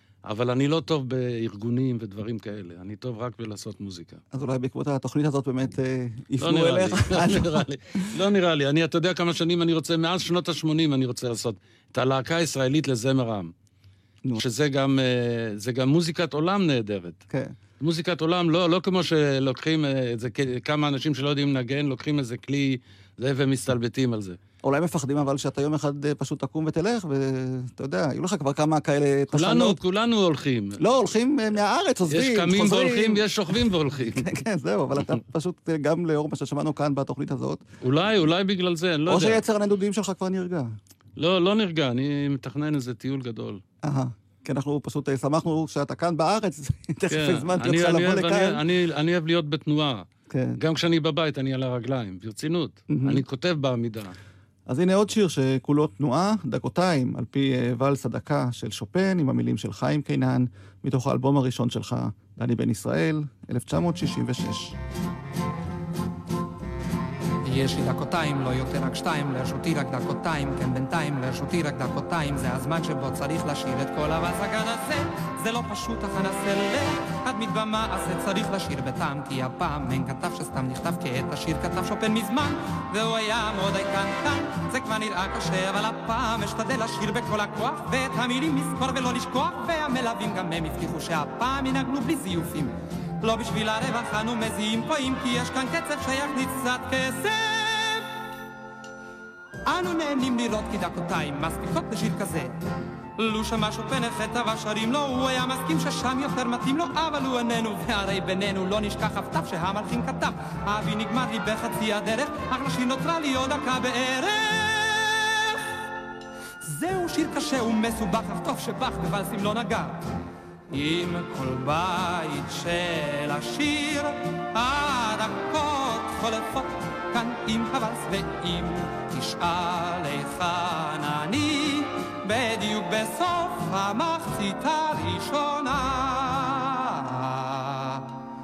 אבל אני לא טוב בארגונים ודברים כאלה, אני טוב רק בלעשות מוזיקה. אז אולי בעקבות התוכנית הזאת באמת אה, לא יפנו אליך. לא נראה לי. לא נראה לי. אני, אתה יודע כמה שנים אני רוצה, מאז שנות ה-80 אני רוצה לעשות את הלהקה הישראלית לזמר עם. שזה גם, אה, זה גם מוזיקת עולם נהדרת. כן. מוזיקת עולם, לא, לא כמו שלוקחים אה, איזה כמה אנשים שלא יודעים לנגן, לוקחים איזה כלי, זה, ומסתלבטים על זה. אולי מפחדים אבל שאתה יום אחד אה, פשוט תקום ותלך, ואתה יודע, היו לך כבר כמה כאלה כולנו, תחנות. כולנו הולכים. לא, הולכים אה, מהארץ, עוזבים, יש קמים חוזרים. והולכים ויש שוכבים והולכים. כן, כן, זהו, אבל אתה פשוט, אה, גם לאור מה ששמענו כאן בתוכנית הזאת, אולי, אולי בגלל זה, אני לא או יודע. שיצר הנדודים שלך כבר נרגע. לא, לא נרגע, אני מתכנן איזה טיול גדול. אהה. כי אנחנו פשוט שמחנו שאתה כאן בארץ, תכף כן, הזמנתי אותך לבוא לכאן. אני- אוהב להיות בתנועה. כן. גם כשאני בבית, אני על הרגליים, ברצינות. אני כותב בעמידה. אז הנה עוד שיר שכולו תנועה, דקותיים, על פי אה, ואלס הדקה של שופן, עם המילים של חיים קינן, מתוך האלבום הראשון שלך, דני בן ישראל, 1966. יש לי דקותיים, לא יותר רק שתיים, לרשותי רק דקותיים, כן בינתיים, לרשותי רק דקותיים, זה הזמן שבו צריך לשיר את כל הבזגן הזה, זה לא פשוט, אך אנסה להדמיד במעשה, צריך לשיר בטעם, כי הפעם אין כתב שסתם נכתב כעת, השיר כתב שופן מזמן, והוא היה מאוד קנטן, זה כבר נראה קשה, אבל הפעם אשתדל לשיר בכל הכוח, ואת המילים לזכור ולא לשכוח, והמלווים גם הם הבטיחו שהפעם ינגנו בלי זיופים. לא בשביל הרווח אנו מזיעים פועים, כי יש כאן קצב שיכניס קצת כסף. אנו נהנים לראות כי דקותיים מספיקות בשיר כזה. לו שמע שופן החטא ושרים לו, הוא היה מסכים ששם יותר מתאים לו, אבל הוא איננו, והרי בינינו לא נשכח אף תו שהמלחין כתב. אבי נגמר לי בחצי הדרך, אך לשיר נותרה לי עוד דקה בערך. זהו שיר קשה ומסובך, אך טוב שבך בוואלסים לא נגע. עם כל בית של השיר, הדקות חולפות כאן עם הוואלס, ואם תשאל אני, בדיוק בסוף המחצית הראשונה.